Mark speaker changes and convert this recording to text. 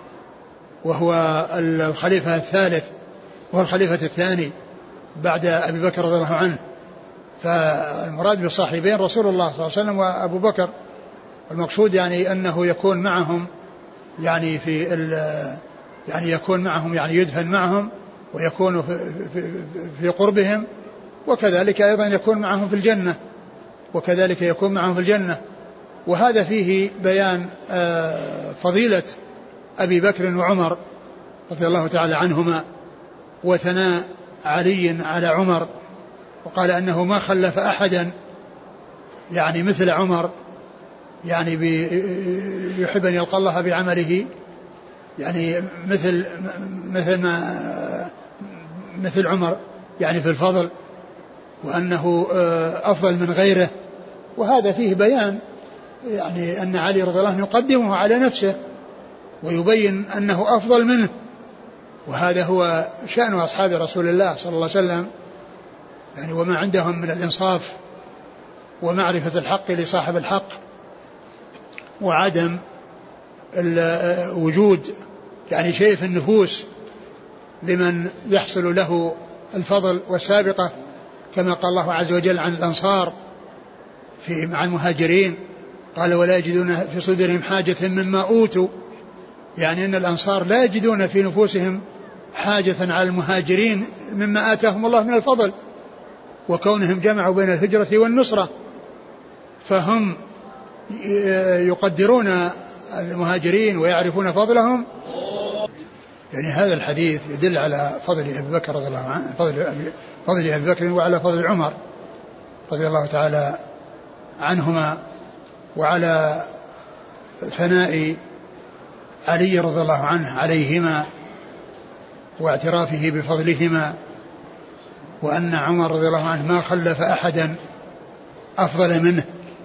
Speaker 1: وهو الخليفة الثالث وهو الخليفة الثاني بعد أبي بكر رضي الله عنه. فالمراد بالصاحبين رسول الله صلى الله عليه وسلم وأبو بكر. المقصود يعني أنه يكون معهم يعني في يعني يكون معهم يعني يدفن معهم ويكون في, قربهم وكذلك أيضا يكون معهم في الجنة وكذلك يكون معهم في الجنة. وهذا فيه بيان آه، فضيلة أبي بكر وعمر رضي الله تعالى عنهما وثناء علي على عمر وقال أنه ما خلف احدا يعني مثل عمر يعني يحب أن يلقى الله بعمله يعني مثل مثل ما مثل عمر يعني في الفضل وأنه آه، أفضل من غيره وهذا فيه بيان يعني أن علي رضي الله عنه يقدمه على نفسه ويبين أنه أفضل منه وهذا هو شأن أصحاب رسول الله صلى الله عليه وسلم يعني وما عندهم من الإنصاف ومعرفة الحق لصاحب الحق وعدم وجود يعني شيء في النفوس لمن يحصل له الفضل والسابقة كما قال الله عز وجل عن الأنصار في مع المهاجرين قال ولا يجدون في صدورهم حاجة مما أوتوا. يعني أن الأنصار لا يجدون في نفوسهم حاجة على المهاجرين مما آتاهم الله من الفضل وكونهم جمعوا بين الهجرة والنصرة. فهم يقدرون المهاجرين ويعرفون فضلهم يعني هذا الحديث يدل على فضل أبي بكر رضي الله عنه فضل ابي فضل أبي بكر وعلى فضل عمر رضي الله تعالى عنهما وعلى ثناء علي رضي الله عنه عليهما واعترافه بفضلهما وأن عمر رضي الله عنه ما خلف أحدا أفضل منه.